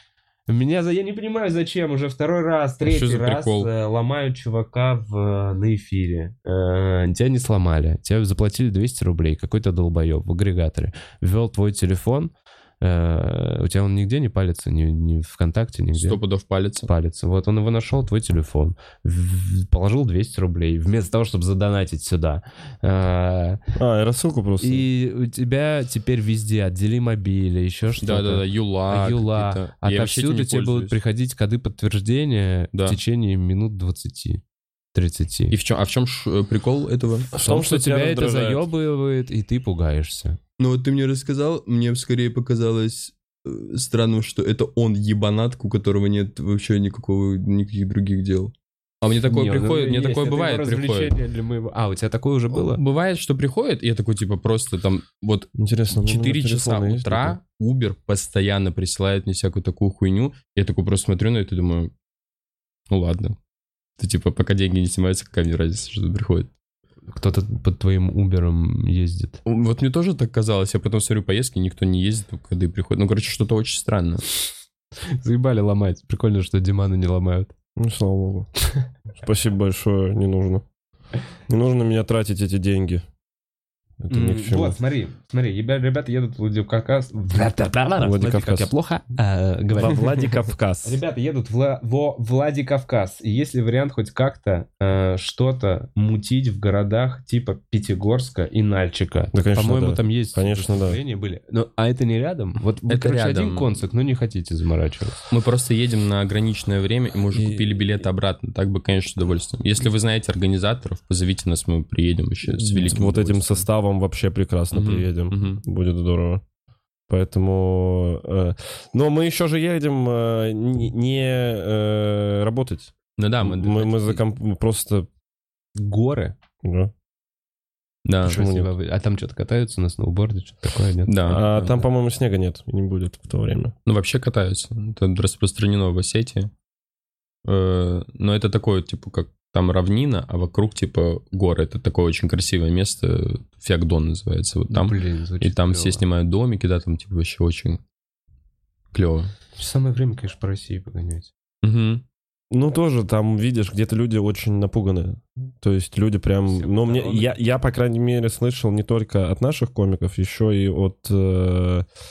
Меня за... Я не понимаю, зачем. Уже второй раз, третий А что за раз прикол? э, ломают чувака в, э, на эфире. Э, тебя не сломали. Тебе заплатили 200 рублей. Какой-то долбоеб в агрегаторе. Ввел твой телефон. э, у тебя он нигде не палится, ни, ни ВКонтакте, нигде. Сто пудов палец. палится. Вот он его нашел, твой телефон. В- Положил 200 рублей вместо того, чтобы задонатить сюда. Э, А, и рассылку просто. И у тебя теперь везде отдели мобили, еще что-то. А, Да-да-да, Юла. Юла. Отовсюду тебе будут приходить коды подтверждения Да. в течение минут 20. 30. И в чем, а в чем прикол этого? э, в том, что, тебя это раздражает. заебывает, и ты пугаешься. Ну вот ты мне рассказал, мне скорее показалось э, странным, что это он ебанат, у которого нет вообще никакого, никаких других дел. А мне такое Не, ну, приходит, мне есть, такое это бывает, его приходит. развлечение для моего- А, у тебя такое уже было? Бывает, что приходит, и я такой, типа, просто там, вот, Интересно, ну, у меня 4 номер часа телефона а есть такой? утра Uber постоянно присылает мне всякую такую хуйню. Я такой просто смотрю на это и думаю, ну ладно. Ты типа, пока деньги не снимаются, какая мне разница, что приходит. Кто-то под твоим убером ездит. Вот мне тоже так казалось. Я потом смотрю поездки, никто не ездит, когда приходит. Ну, короче, что-то очень странно. Заебали ломать. Прикольно, что Димана не ломают. Ну, слава богу. Спасибо большое, не нужно. Не нужно меня тратить эти деньги. Это ни М, к чему. Вот, смотри, смотри, ебя- ребята едут в Владикавказ. Смотри, как Владикавказ. я плохо э, Во говорю. Владикавказ. Ребята едут вла- во Владикавказ. И есть ли вариант хоть как-то э, что-то мутить в городах типа Пятигорска и Нальчика? Да, конечно, По-моему, да. там есть Конечно, да. выступления были. Ну, а это не рядом? Вот, вы, Это короче, рядом. один концерт, но не хотите заморачиваться. Мы просто едем на ограниченное время, и мы уже И- купили билеты обратно. Так бы, конечно, с удовольствием. Если вы знаете организаторов, позовите нас, мы приедем еще с великим Вот этим удовольствием. составом вообще прекрасно Мгм, приедем. мгм. Будет здорово. Поэтому... э, но мы еще же едем э, не, не, э, работать. Ну А, да, мы... Мы, мы за комп- мы просто... Горы? да. Да. Почему Спасибо. Вы- А там что-то катаются на сноуборде, что-то такое, нет? Да. А там, по-моему, снега нет, и не будет в то время. Ну, вообще катаются. Это распространено в Осетии. Э, Но это такое, типа, как там равнина, а вокруг, типа, горы. Это такое очень красивое место. Феогдон называется вот там. Ну, Блин, И звучит там клёво. все снимают домики, да, там, типа, вообще очень клево. Самое время, конечно, по России погонять. Ну, тоже там, видишь, где-то люди очень напуганы. То есть люди прям... Всем Но мне... здоровы. Я, я, по крайней мере, слышал не только от наших комиков, еще и от... э, э,